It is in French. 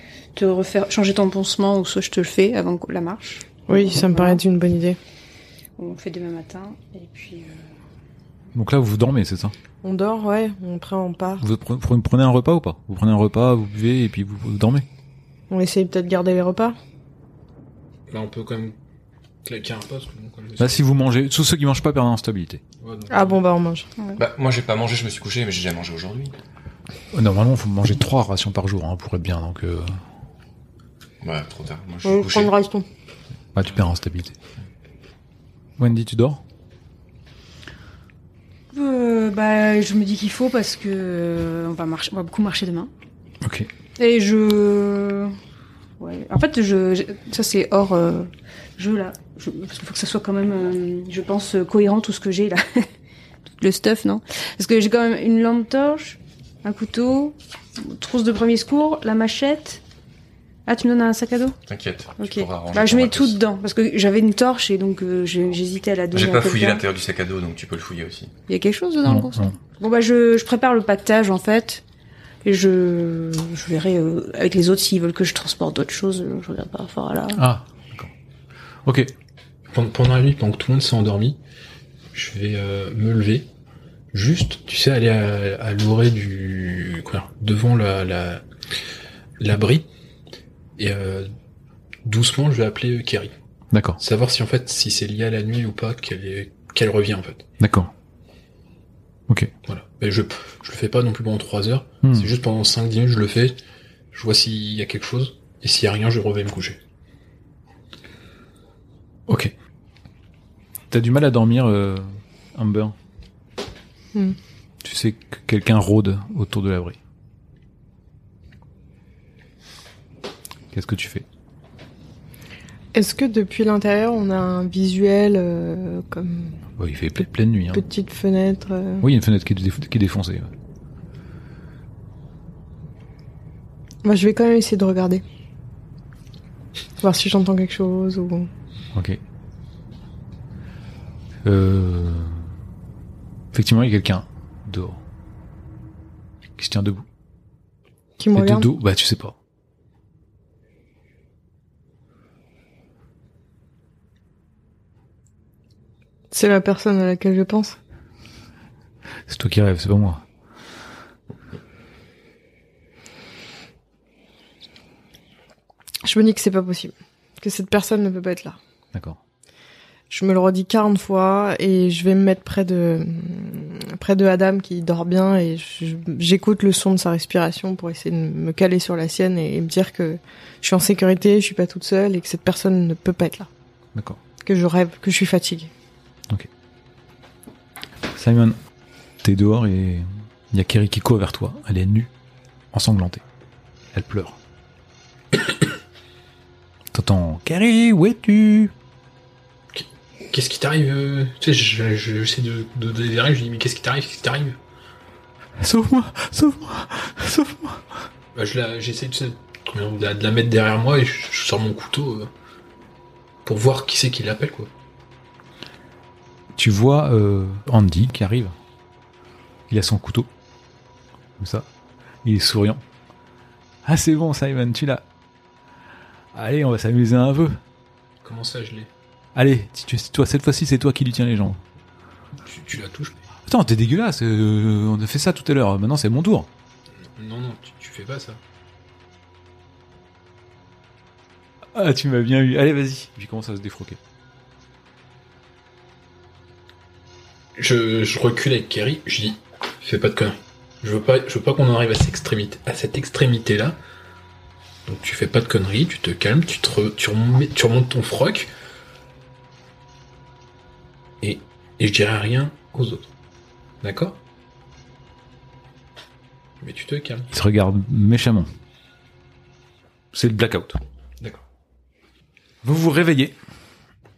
te refaire changer ton pansement, ou soit je te le fais avant qu- la marche. Oui, ça me paraît être une bonne idée. On le fait demain matin, et puis. euh, Donc là, vous dormez, c'est ça On dort, ouais, on- après on part. vous pre- vous prenez un repas ou pas Vous prenez un repas, vous buvez et puis vous, vous dormez. On essaye peut-être de garder les repas. Là, on peut quand même claquer un pas, parce que bon, quand même... Là, si vous mangez, tous ceux qui mangent pas perdent en stabilité. Ouais, donc- Ah bon bah on mange. Bah, moi, j'ai pas mangé, je me suis couché, mais j'ai déjà mangé aujourd'hui. Euh, Normalement, faut manger trois rations par jour hein, pour être bien. Donc, euh, Bah, trop tard. Moi, je On suis couché. prend une ration. bah, tu perds en stabilité. Wendy, tu dors euh, bah, je me dis qu'il faut parce que euh, on va marcher, on va beaucoup marcher demain. Ok. Et je. Ouais. En fait, je, je- ça c'est hors euh, jeu là. Je- parce qu'il faut que ça soit quand même, euh, je pense, euh, cohérent tout ce que j'ai là. Tout le stuff, non Parce que j'ai quand même une lampe torche, un couteau, trousse de premier secours, la machette. Ah, tu me donnes un sac à dos T'inquiète. tu Ok. pourras ranger Bah, je ton mets tout matos. dedans. Parce que j'avais une torche et donc euh, j'ai- j'hésitais à la donner. J'ai à pas fouillé quelqu'un. l'intérieur du sac à dos, donc tu peux le fouiller aussi. Il y a quelque chose dedans le Non, gros non. Bon bah je, je prépare le pactage en fait et je, je verrai euh, avec les autres s'ils veulent que je transporte d'autres choses, euh, je regarde par rapport à là. Ah, d'accord. Ok. Pendant, pendant la nuit, pendant que tout le monde s'est endormi, je vais euh, me lever, juste, tu sais, aller à, à l'orée du... Quoi, devant la, la, l'abri, et euh, doucement, je vais appeler euh, Kerry. D'accord. Savoir si, en fait, si c'est lié à la nuit ou pas, qu'elle est, qu'elle revient, en fait. D'accord. Voilà. Mais je, je le fais pas non plus pendant 3 heures, Hmm. c'est juste pendant 5-10 minutes, je le fais, je vois s'il y a quelque chose, et s'il y a rien, je reviens me coucher. Ok. T'as du mal à dormir, euh, Amber Hmm. Tu sais que quelqu'un rôde autour de l'abri. Qu'est-ce que tu fais Est-ce que depuis l'intérieur on a un visuel euh, comme Bah, Il fait ple- pleine nuit. Hein. petite fenêtre euh, Oui, il y a une fenêtre qui est, déf- qui est défoncée. ouais. Moi je vais quand même essayer de regarder. Voir si j'entends quelque chose ou Ok. Euh... Effectivement, il y a quelqu'un dehors qui se tient debout. qui me Et de regarde. dos, bah tu sais pas. C'est la personne à laquelle je pense. C'est toi qui rêves, c'est pas moi. Je me dis que c'est pas possible, que cette personne ne peut pas être là. D'accord. Je me le redis 40 fois et je vais me mettre près de près de Adam qui dort bien et je- j'écoute le son de sa respiration pour essayer de me caler sur la sienne et, et me dire que je suis en sécurité, je suis pas toute seule et que cette personne ne peut pas être là, D'accord. que je rêve, que je suis fatiguée. Simon, t'es dehors et il y a Kerry qui court vers toi. Elle est nue, ensanglantée. Elle pleure. T'entends Kerry, où es-tu Qu'est-ce qui t'arrive euh Tu sais, je- je- j'essaie de, de déverrer, je dis, mais qu'est-ce qui t'arrive Qu'est-ce qui t'arrive Sauve-moi, sauve-moi, sauve-moi. Bah, je la, j'essaie tu sais, de, la, de la mettre derrière moi et je, je sors mon couteau euh, pour voir qui c'est qui l'appelle quoi. Tu vois euh, Andy qui arrive. Il a son couteau. Comme ça. Il est souriant. Ah, c'est bon, Simon, tu l'as. Allez, on va s'amuser un peu. Comment ça, je l'ai Allez, si tu- toi, cette fois-ci, c'est toi qui lui tiens les jambes. tu, tu la touches Attends, t'es dégueulasse. euh, on a fait ça tout à l'heure. Maintenant, c'est mon tour. Non, non, tu, tu fais pas ça. Ah, tu m'as bien eu. Allez, vas-y. Puis il commence à se défroquer. Je, je recule avec Kerry, je dis, fais pas de conneries. Je veux pas, je veux pas qu'on en arrive à cette extrémité, à cette extrémité là. Donc tu fais pas de conneries, tu te calmes, tu te, re- tu remets- tu remontes ton froc. et je dirai rien aux autres. D'accord Mais tu te calmes. Il se regarde méchamment. C'est le blackout. D'accord. Vous vous réveillez.